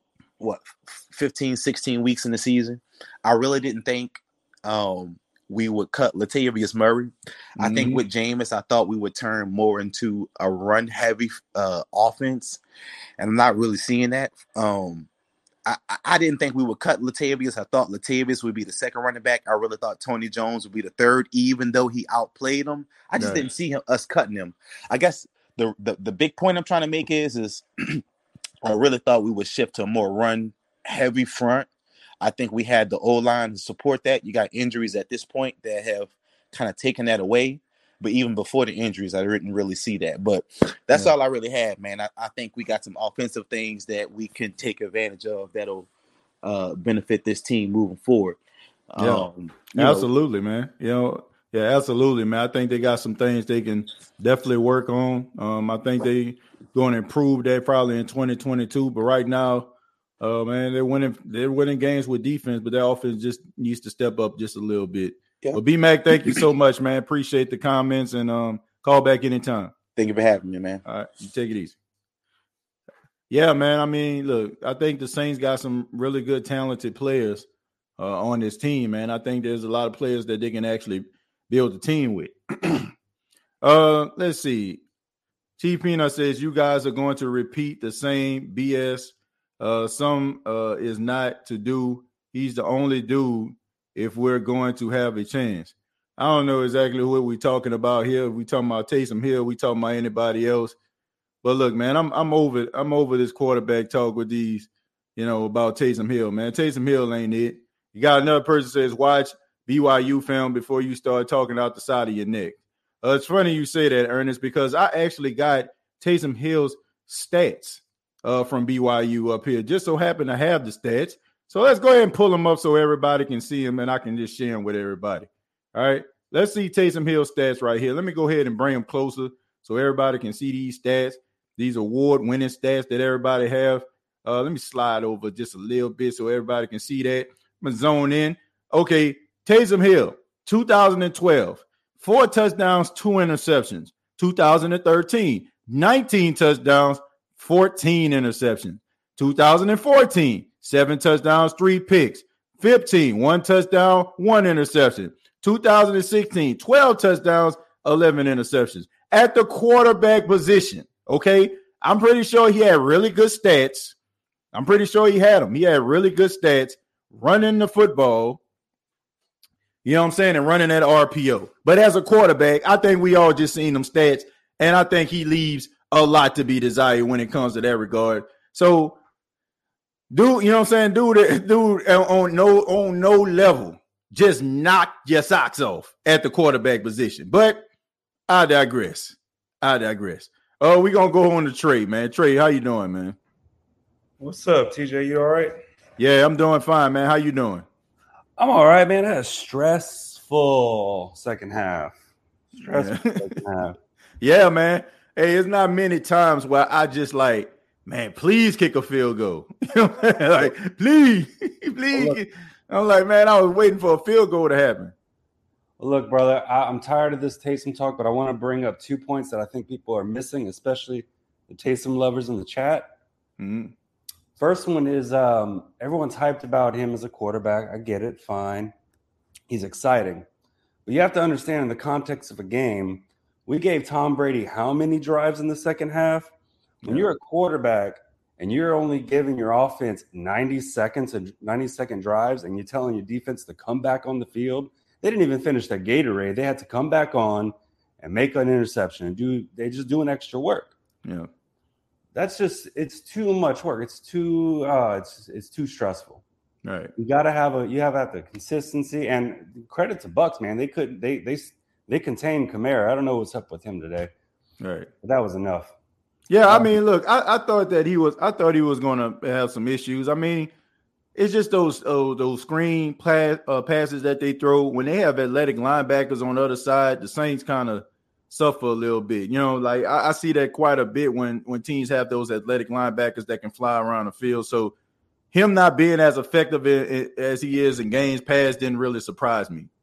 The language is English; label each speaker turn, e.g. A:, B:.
A: what 15 16 weeks in the season I really didn't think um, we would cut Latavius Murray. Mm-hmm. I think mm-hmm. with Jameis, I thought we would turn more into a run heavy uh, offense, and I'm not really seeing that. Um, I, I didn't think we would cut Latavius. I thought Latavius would be the second running back. I really thought Tony Jones would be the third, even though he outplayed him. I just didn't see him, us cutting him. I guess the, the the big point I'm trying to make is is I really thought we would shift to a more run heavy front. I think we had the O line to support that. You got injuries at this point that have kind of taken that away. But even before the injuries, I didn't really see that. But that's yeah. all I really had, man. I, I, think we got some offensive things that we can take advantage of that'll uh, benefit this team moving forward.
B: Yeah, um, absolutely, know. man. You know, yeah, absolutely, man. I think they got some things they can definitely work on. Um, I think they going to improve that probably in 2022. But right now, uh, man, they're winning. They're winning games with defense, but their offense just needs to step up just a little bit. Yeah. Well, B Mac, thank you so much, man. Appreciate the comments and um, call back anytime.
A: Thank you for having me, man.
B: All right, you take it easy. Yeah, man. I mean, look, I think the Saints got some really good, talented players uh, on this team, man. I think there's a lot of players that they can actually build a team with. uh, let's see. Chief Peanut says you guys are going to repeat the same BS. Uh, some uh, is not to do. He's the only dude if we're going to have a chance. I don't know exactly what we're talking about here. We talking about Taysom Hill. We talking about anybody else. But look, man, I'm I'm over I'm over this quarterback talk with these, you know, about Taysom Hill, man. Taysom Hill ain't it. You got another person says watch BYU film before you start talking out the side of your neck. Uh, it's funny you say that, Ernest, because I actually got Taysom Hill's stats uh, from BYU up here. Just so happen to have the stats. So let's go ahead and pull them up so everybody can see them and I can just share them with everybody. All right. Let's see Taysom Hill stats right here. Let me go ahead and bring them closer so everybody can see these stats, these award winning stats that everybody have. Uh, let me slide over just a little bit so everybody can see that. I'm gonna zone in. Okay, Taysom Hill, 2012, four touchdowns, two interceptions. 2013, 19 touchdowns, 14 interceptions. 2014, seven touchdowns, three picks. 15, one touchdown, one interception. 2016, 12 touchdowns, 11 interceptions. At the quarterback position, okay? I'm pretty sure he had really good stats. I'm pretty sure he had them. He had really good stats running the football you know what I'm saying? And running that RPO. But as a quarterback, I think we all just seen them stats, and I think he leaves a lot to be desired when it comes to that regard. So, dude, you know what I'm saying? Dude, dude on no on no level, just knock your socks off at the quarterback position. But I digress. I digress. Oh, we gonna go on to Trey, man. Trey, how you doing, man?
C: What's up, TJ? You all right?
B: Yeah, I'm doing fine, man. How you doing?
C: I'm all right, man. I had a stressful second half. Stressful yeah. second half.
B: Yeah, man. Hey, it's not many times where I just like, man, please kick a field goal. like, please, please. I'm like, man, I was waiting for a field goal to happen.
C: Look, brother, I, am tired of this Taysom talk, but I want to bring up two points that I think people are missing, especially the Taysom lovers in the chat. Mm-hmm. First one is um, everyone's hyped about him as a quarterback. I get it, fine. He's exciting. But you have to understand in the context of a game, we gave Tom Brady how many drives in the second half? When yeah. you're a quarterback and you're only giving your offense 90 seconds and 90 second drives and you're telling your defense to come back on the field, they didn't even finish that Gatorade. They had to come back on and make an interception and do they just doing extra work.
B: Yeah
C: that's just it's too much work. It's too uh, it's it's too stressful.
B: Right.
C: You got to have a you have to have the consistency and credit to Bucks, man. They could they they they contained Kamara. I don't know what's up with him today.
B: Right.
C: But that was enough.
B: Yeah, I um, mean, look, I, I thought that he was I thought he was going to have some issues. I mean, it's just those uh, those screen pass, uh, passes that they throw when they have athletic linebackers on the other side. The Saints kind of suffer a little bit. You know, like I, I, see that quite a bit when when teams have those athletic linebackers that can fly around the field. So him not being as effective as he is in games past didn't really surprise me.